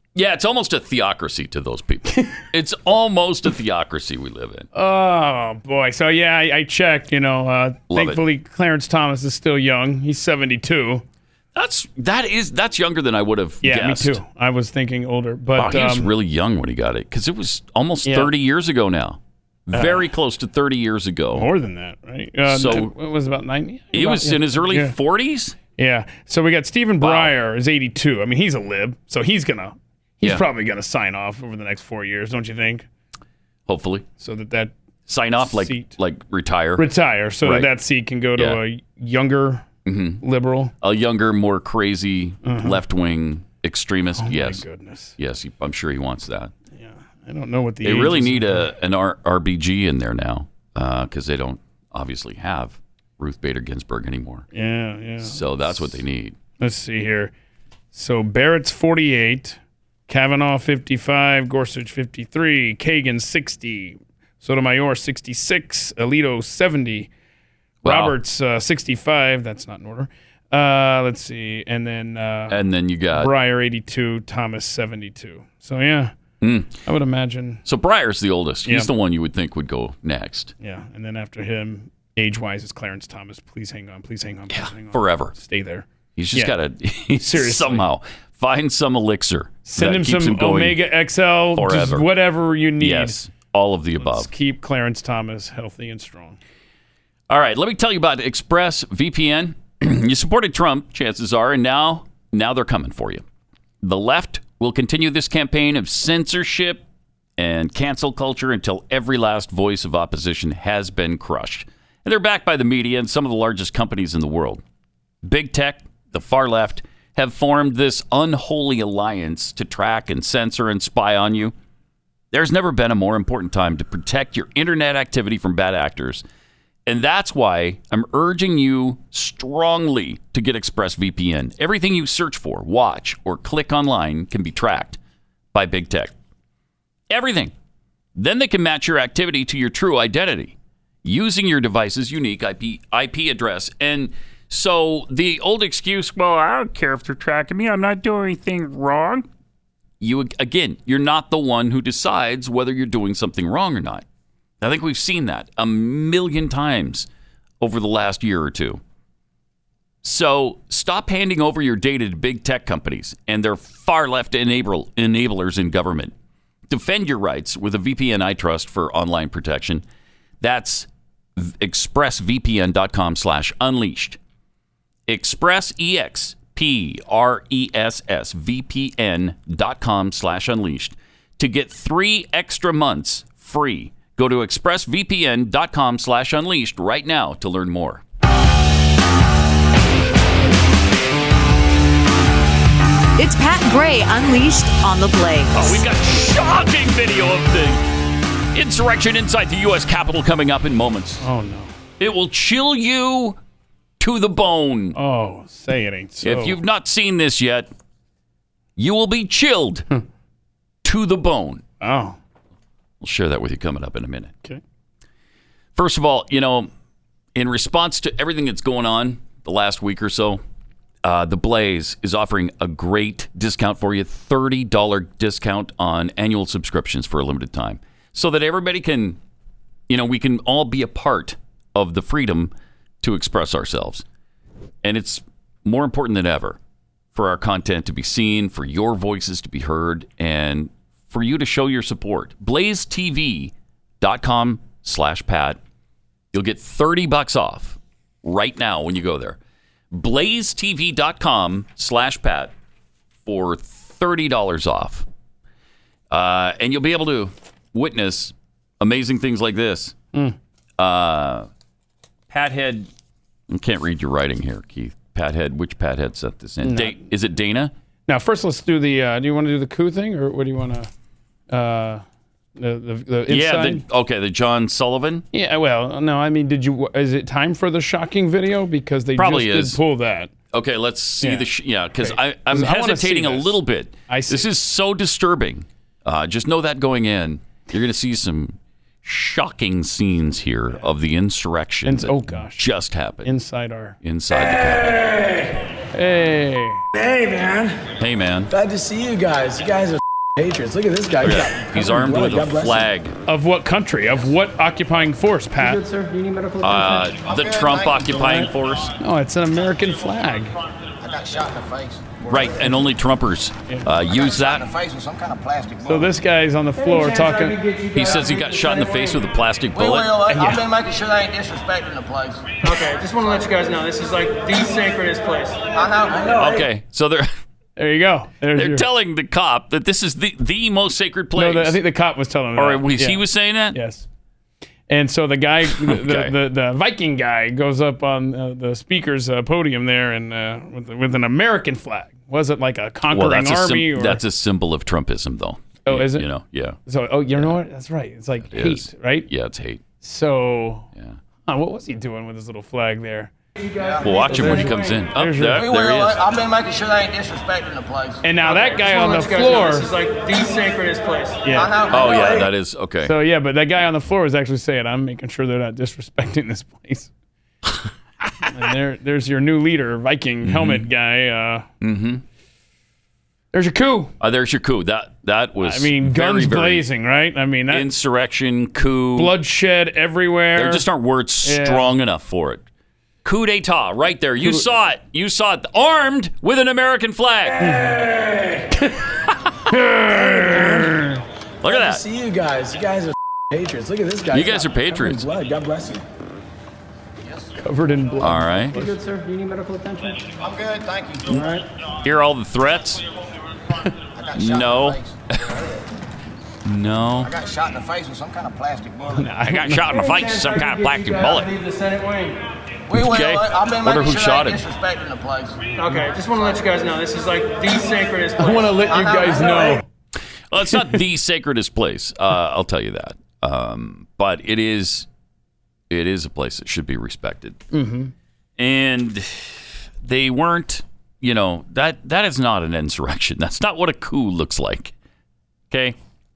Yeah, it's almost a theocracy to those people. it's almost a theocracy we live in. Oh boy! So yeah, I, I checked. You know, uh, it. thankfully Clarence Thomas is still young. He's seventy-two. That's that is that's younger than I would have Yeah, me guessed. too. I was thinking older, wow, but he was um, really young when he got it because it was almost Yeah. 30 years ago now. Uh, Very close to 30 years ago. more than that, right? So- it was about ninety. He About- was in his early 40s. Yeah. So we got Stephen Breyer is eighty-two. I mean, he's a lib, so he's gonna he's Yeah. probably gonna sign off over the next four years, don't you think? Hopefully, So that that sign off like Seat. like retire, retire, so Right. that that seat can go to Yeah. a younger Mhm. liberal. a younger, more crazy Uh-huh. left wing extremist. Oh, my yes, goodness. yes, he- I'm sure he wants that. I don't know what the they age really is. need a an R- RBG in there now because they don't obviously have Ruth Bader Ginsburg anymore. Yeah, yeah. So that's what they need. Let's see here. So Barrett's 48, Kavanaugh 55, Gorsuch 53, Kagan 60, Sotomayor 66, Alito 70, Wow. Roberts uh, 65. That's not in order. Uh, let's see. And then uh, And then you got Breyer 82, Thomas 72. So yeah, Mm. I would imagine. So Breyer's the oldest. Yeah. He's the one you would think would go next Yeah. And then after him, age wise, is Clarence Thomas. Please hang on. Please hang on. Please hang on. forever. Stay there. He's just Yeah. got to somehow find some elixir. Send that him keeps some going. Omega XL, just forever. whatever you need. Yes, all of the above. Let's keep Clarence Thomas healthy and strong. All right, let me tell you about ExpressVPN. you supported Trump, chances are, and now now they're coming for you. The left will continue this campaign of censorship and cancel culture until every last voice of opposition has been crushed. And they're backed by the media and some of the largest companies in the world. Big tech, the far left, have formed this unholy alliance to track and censor and spy on you. There's never been a more important time to protect your internet activity from bad actors. And that's why I'm urging you strongly to get ExpressVPN. Everything you search for, watch, or click online can be tracked by big tech. Everything. Then they can match your activity to your true identity using your device's unique IP, IP address. And so the old excuse, well, I don't care if they're tracking me, I'm not doing anything wrong you again, you're not the one who decides whether you're doing something wrong or not. I think we've seen that a million times over the last year or two. So stop handing over your data to big tech companies and their far left enable, enablers in government. Defend your rights with a VPN I trust for online protection. That's expressvpn.com slash unleashed. Express EX P R E S S V P N dot com slash unleashed to get three extra months free. Go to expressvpn.com slash unleashed right now to learn more. It's Pat Gray Unleashed on the Blaze. Oh, we've got shocking video of the insurrection inside the U.S. Capitol coming up in moments. Oh, no. It will chill you to the bone. Oh, say it ain't so. If you've not seen this yet, you will be chilled to the bone. Oh. We'll share that with you coming up in a minute. Okay. First of all, you know, in response to everything that's going on the last week or so, uh, the Blaze is offering a great discount for you $30 discount on annual subscriptions for a limited time so that everybody can, you know, we can all be a part of the freedom to express ourselves. And it's more important than ever for our content to be seen, for your voices to be heard, and for you to show your support. BlazeTV.com slash Pat. You'll get 30 bucks off right now when you go there. BlazeTV.com slash Pat for $30 off. Uh, and you'll be able to witness amazing things like this. Uh, Pathead. I can't read your writing here, Keith. Pathead. Which Pathead sent this in? No. Da- is it Dana? Now, first, let's do the. Uh, do you want to do the coup thing, or what do you want to? Uh, the the, the inside? Yeah. The, okay. The John Sullivan. yeah. Well, no, I mean, did you? Is it time for the shocking video? Because they Probably just is. did pull that. Okay. Let's see Yeah. the. Sh- yeah. Because Okay. I I'm 'Cause I wanna hesitating see a this. little bit. I see. This is so disturbing. Uh, just know that going in, you're going to see some shocking scenes here of the insurrection And- that oh, gosh. just happened Inside our. inside the Capitol. Hey. Hey, man. Hey, man. Glad to see you guys. You guys are patriots. Look at this guy. Look at Got- that. Oh, He's covered in armed blood. with God a bless him. flag. Of what country? Of what occupying force, Pat? sir? Do you need medical Uh, the Trump occupying force. No, Oh, it's an American flag. I got shot in the face. Right, and only Trumpers uh, use In that. the face with some kind of plastic. So this guy's on the floor talking. He says he got shot in the face with a plastic We will. bullet. I- I've Yeah. been making sure they ain't disrespecting the place. Okay, just want to let you guys know this is like the sacredest place. I know. I know. Okay, so they're there you go. they're your- telling the cop that this is the the most sacred No, place. the, I think the cop was telling him. Or that. was- Yeah. he was saying that? Yes. And so the guy, the, Okay. the, the, the Viking guy, goes up on uh, the speaker's uh, podium there and uh, with, with an American flag. Was it like a well, conquering that's a, army? sym- or, that's a symbol of Trumpism, though. Oh, is it? You know, yeah. so, oh, you know what? That's right. It's like It hate, is. right? Yeah, it's hate. So, Huh, what was he doing with his little flag there? Well, watch him when he comes in. Oh, There's your- there, We there will. he is. I- I've been making sure they ain't disrespecting the place. And now that guy Just wanna on let the you guys know floor- This is like the sacredest place. Yeah. I know. Oh, I know. yeah, that is okay. So yeah, but that guy on the floor was actually saying, "I'm making sure they're not disrespecting this place." and there, there's your new leader, Viking helmet guy. Uh, mm-hmm. there's your coup. Uh, there's your coup. That that was. I mean, guns very, very blazing, right? I mean, that Insurrection, coup, bloodshed everywhere. There just aren't words Yeah. strong enough for it. Coup d'etat, right there. You saw it. You saw it. Armed with an American flag. Look Glad at To that. see you guys. You guys are patriots. Look at this guy. You guys Got- are patriots. covered in Blood. God bless you. covered in blood. All right. good, sir? Do you need medical attention? I'm good. Thank you. All right. Hear all the threats? No. no. I got shot in the face with some kind of plastic bullet. I got shot in the face with some kind of plastic bullet. the Senate wing. We will. Okay. I've been Wonder making who sure shot they ain't him. disrespecting the place. Okay, just want to let you guys know this is like the sacredest I want to let you guys know. Well, it's not the sacredest place. Uh, I'll tell you that. Um, but it is, it is a place that should be respected. Mhm. And they weren't. You know that that is not an insurrection. That's not what a coup looks like. Okay,